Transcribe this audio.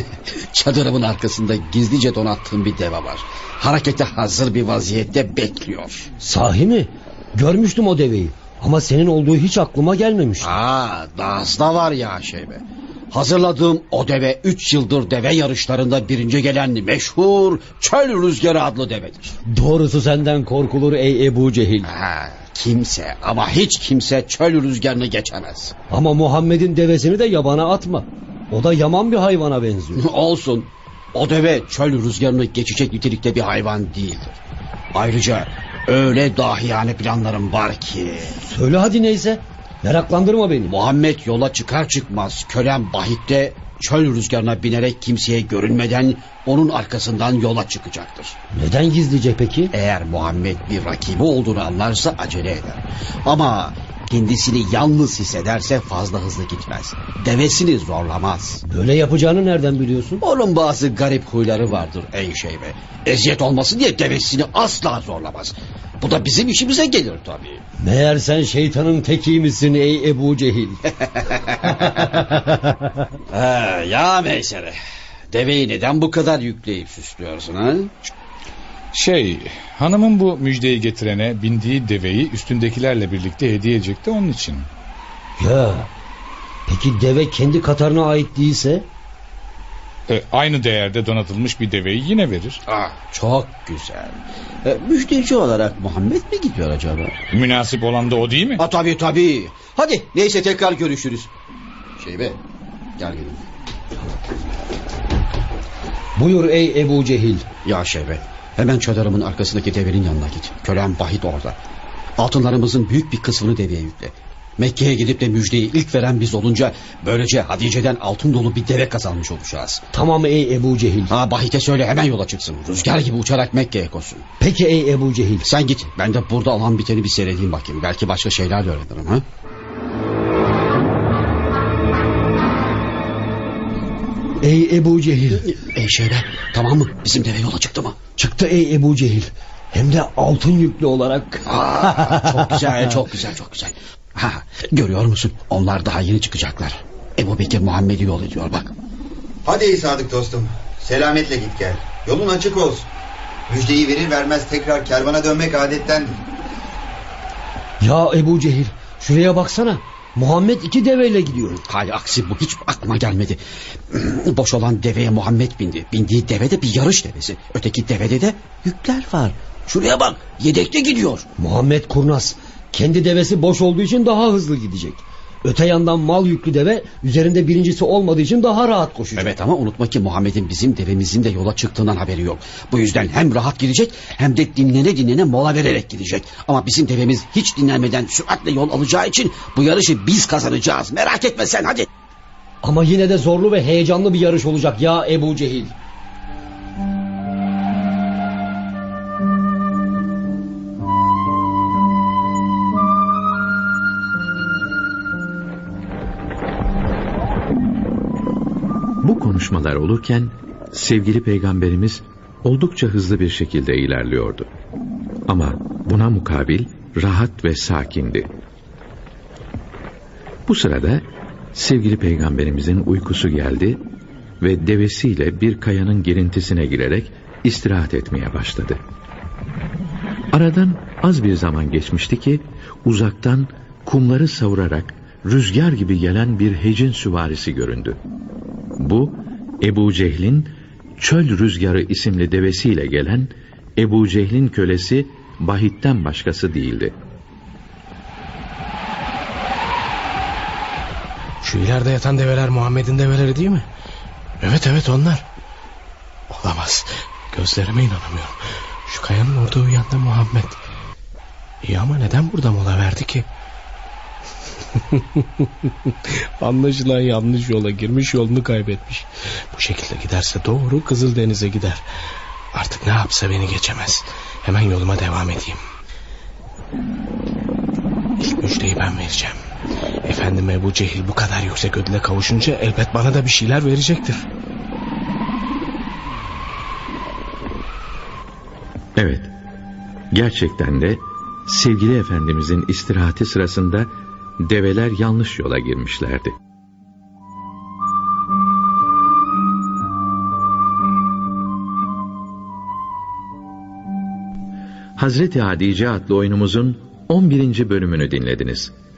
Çadırımın arkasında gizlice donattığım bir deve var. Harekete hazır bir vaziyette bekliyor. Sahi mi? Görmüştüm o deveyi. Ama senin olduğu hiç aklıma gelmemiş. Aa, dahası da var ya şeybe. Hazırladığım o deve üç yıldır deve yarışlarında birinci gelen meşhur çöl rüzgarı adlı devedir. Doğrusu senden korkulur ey Ebu Cehil. Ha, kimse ama hiç kimse çöl rüzgarını geçemez. Ama Muhammed'in devesini de yabana atma. O da yaman bir hayvana benziyor. Olsun. O deve çöl rüzgarını geçecek nitelikte bir hayvan değildir. Ayrıca öyle dahiyane planlarım var ki... Söyle hadi neyse. Meraklandırma beni. Muhammed yola çıkar çıkmaz kölem Bahit'te çöl rüzgarına binerek kimseye görünmeden onun arkasından yola çıkacaktır. Neden gizlice peki? Eğer Muhammed bir rakibi olduğunu anlarsa acele eder. Ama kendisini yalnız hissederse fazla hızlı gitmez. Devesini zorlamaz. Böyle yapacağını nereden biliyorsun? Onun bazı garip huyları vardır ey şeybe. Eziyet olmasın diye devesini asla zorlamaz. Bu da bizim işimize gelir tabii. Meğer sen şeytanın tekiymişsin ey Ebu Cehil. He, ya Meysere. Deveyi neden bu kadar yükleyip süslüyorsun ha? Şey hanımın bu müjdeyi getirene bindiği deveyi üstündekilerle birlikte hediye edecekti onun için. ya Peki deve kendi Katarına ait değilse? E, aynı değerde donatılmış bir deveyi yine verir. Ah, çok güzel. E, müjdeci olarak Muhammed mi gidiyor acaba? Münasip olan da o değil mi? Ha tabii tabii. Hadi neyse tekrar görüşürüz. Şeybe gel gelin. Buyur ey Ebu Cehil. Ya Şeybe hemen çadırımın arkasındaki devenin yanına git. Kölem Bahit orada. Altınlarımızın büyük bir kısmını deveye yükle. Mekke'ye gidip de müjdeyi ilk veren biz olunca böylece Hatice'den altın dolu bir deve kazanmış olacağız. Tamam ey Ebu Cehil. Ha Bahit'e söyle hemen yola çıksın. Rüzgar gibi uçarak Mekke'ye koşsun. Peki ey Ebu Cehil. Sen git ben de burada olan biteni bir seyredeyim bakayım. Belki başka şeyler de öğrenirim ha. Ey Ebu Cehil. Ey Şeybe tamam mı? Bizim deve yola çıktı mı? Çıktı ey Ebu Cehil. Hem de altın yüklü olarak. Aa, çok güzel, çok güzel, çok güzel. Ha, görüyor musun? Onlar daha yeni çıkacaklar. Ebu Bekir Muhammed'i yol ediyor bak. Hadi ey sadık dostum. Selametle git gel. Yolun açık olsun. Müjdeyi verir vermez tekrar kervana dönmek adettendir. Ya Ebu Cehil şuraya baksana. Muhammed iki deveyle gidiyor. Hay aksi bu hiç aklıma gelmedi. Boş olan deveye Muhammed bindi. Bindiği deve de bir yarış devesi. Öteki devede de yükler var. Şuraya bak yedekte gidiyor. Muhammed kurnaz. Kendi devesi boş olduğu için daha hızlı gidecek. Öte yandan mal yüklü deve üzerinde birincisi olmadığı için daha rahat koşacak. Evet ama unutma ki Muhammed'in bizim devemizin de yola çıktığından haberi yok. Bu yüzden hem rahat gidecek hem de dinlene dinlene mola vererek gidecek. Ama bizim devemiz hiç dinlenmeden süratle yol alacağı için bu yarışı biz kazanacağız. Merak etme sen hadi. Ama yine de zorlu ve heyecanlı bir yarış olacak ya Ebu Cehil. Bu konuşmalar olurken sevgili peygamberimiz oldukça hızlı bir şekilde ilerliyordu. Ama buna mukabil rahat ve sakindi. Bu sırada sevgili peygamberimizin uykusu geldi ve devesiyle bir kayanın girintisine girerek istirahat etmeye başladı. Aradan az bir zaman geçmişti ki uzaktan kumları savurarak rüzgar gibi gelen bir hecin süvarisi göründü. Bu Ebu Cehil'in Çöl Rüzgarı isimli devesiyle gelen Ebu Cehil'in kölesi Bahit'ten başkası değildi. Şu ileride yatan develer Muhammed'in develeri değil mi? Evet evet onlar. Olamaz. Gözlerime inanamıyorum. Şu kayanın orada uyuyan da Muhammed. İyi ama neden burada mola verdi ki? Anlaşılan yanlış yola girmiş yolunu kaybetmiş. Bu şekilde giderse doğru Kızıldeniz'e gider. Artık ne yapsa beni geçemez. Hemen yoluma devam edeyim. İlk müjdeyi ben vereceğim. Efendim Ebu Cehil bu kadar yüksek ödüle kavuşunca elbet bana da bir şeyler verecektir. Evet, gerçekten de sevgili Efendimizin istirahati sırasında develer yanlış yola girmişlerdi. Hazreti Hadice adlı oyunumuzun 11. bölümünü dinlediniz.